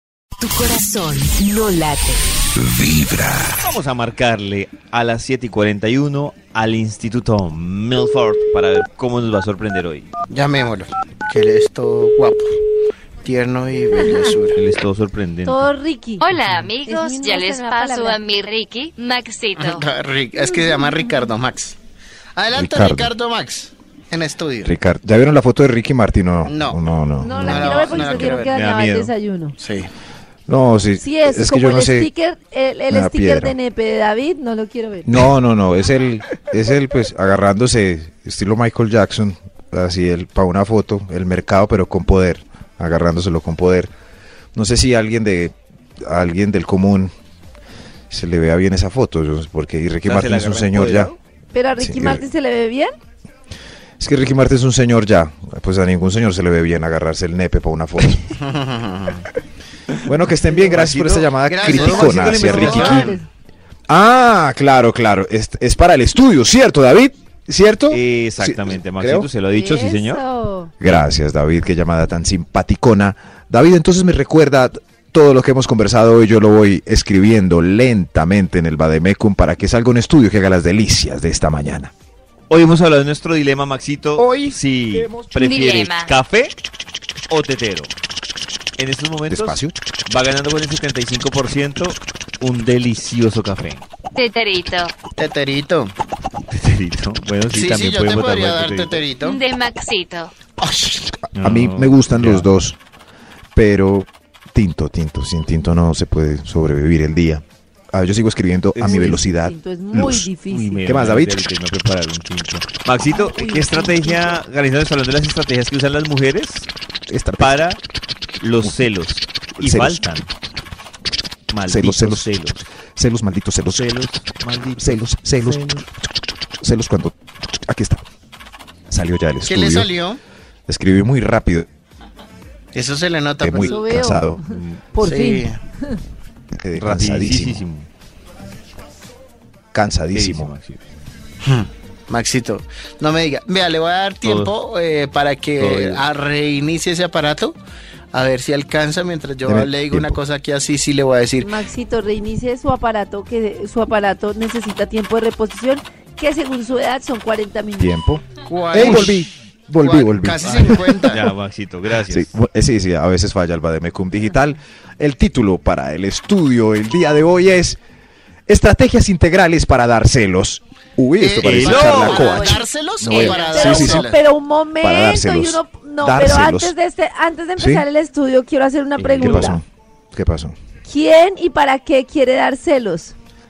Tu corazón no late. Vamos a marcarle a las 7 y 41 al Instituto Milford para ver cómo nos va a sorprender hoy. Llamémoslo, que él es todo guapo, tierno y bellezura. Él es todo sorprendente. Todo Ricky. Hola Es amigos, mi ya nuestra les nueva paso palabra. a mi Ricky Maxito. Ah, Ric- Es que se llama Ricardo Max. Adelante, Ricardo, Ricardo. Max, en estudio. Ricardo, ¿ya vieron la foto de Ricky Martin? No, No. no, no. No, No, la No, quiero no, ver porque no la se quiero quiero ver. que Me da ganaba el miedo. desayuno. Sí, sí, Sí, es, es que como yo el no sé. sticker, el, el Me da sticker piedra. de Nepe de David, no lo quiero ver. No, no, no, es el, es el pues agarrándose, estilo Michael Jackson, así él, para una foto, el mercado, pero con poder, agarrándoselo con poder. No sé si alguien de, a alguien del común se le vea bien esa foto, yo no sé, porque y Ricky O sea, ¿se Martin la es un agarra señor ya. empoderado? Pero a Ricky Sí, Martin eh. se le ve bien. Es que Ricky Martin es un señor ya, pues a ningún señor se le ve bien agarrarse el nepe para una foto. bueno, que estén bien, gracias por esta llamada Gracias. criticona Maxito, le hacia metió Ricky. mano. King. Ah, claro, claro. Es, es para el estudio, ¿cierto, David? ¿Cierto? Exactamente, Sí, Maxito, creo. se lo ha dicho, sí señor. Eso. Gracias, David, qué llamada tan simpaticona. David, entonces me recuerda todo lo que hemos conversado hoy, yo lo voy escribiendo lentamente en el Bademecum para que salga un estudio que haga las delicias de esta mañana. Hoy hemos hablado de nuestro dilema, Maxito. Hoy si hemos- prefieres Dilema. café o tetero. En estos momentos Despacio. va ganando con el 75% un delicioso café. Teterito. teterito. Teterito. Bueno, Pues sí, Sí, sí, también yo te podemos podría dar votar por teterito. teterito. De Maxito. A mí No, me gustan ya. los dos, pero tinto, tinto, sin tinto no se puede sobrevivir el día. Ah, yo sigo escribiendo a Sí. mi velocidad. Tinto es muy Luz. Uy, difícil. me ¿Qué más, van a David? hacer el tema preparar un tinto. Maxito, ¿qué estrategia, Garizano, hablando de las estrategias que usan las mujeres Esta- para los celos? Y Celos. faltan. Malditos celos, Celos, celos. celos. Celos, malditos celos. Celos, malditos Celos, celos, celos cuando... Aquí está. Salió ya el ¿Qué estudio. le salió? Escribí muy rápido, Eso se le nota. pues. eh, muy Eso veo. cansado, Por sí. fin. eh, cansadísimo, Mm, Rapidísimo. cansadísimo. Maxito, no me diga. Vea, le voy a dar tiempo eh, para Todo que bien. a- reinicie ese aparato. A ver si alcanza mientras yo Deme le digo una tiempo. cosa aquí así, sí le voy a decir. Maxito, reinicie su aparato, que su aparato necesita tiempo de reposición, que según su edad son 40 minutos. Tiempo. ¿Cuál- ¡Ey, volví! Volví, cuál- volví. Casi 50. Ya, Maxito, gracias. Sí, bu- eh, sí, sí, a veces falla el Bademecum Digital. El título para el estudio el día de hoy es Estrategias integrales para dar celos. Uy, esto Eh, parece no. charla ¿Para coach. dárselos No, o eh, para pero, sí, sí, sí. dárselas? pero un momento, Para y dárselos. uno, no, Dárselos. pero antes de este, antes de empezar ¿Sí? Eh, el estudio, quiero hacer una ¿Qué ¿Qué pregunta. pasó? ¿Qué pasó? ¿Quién y para qué quiere dar celos?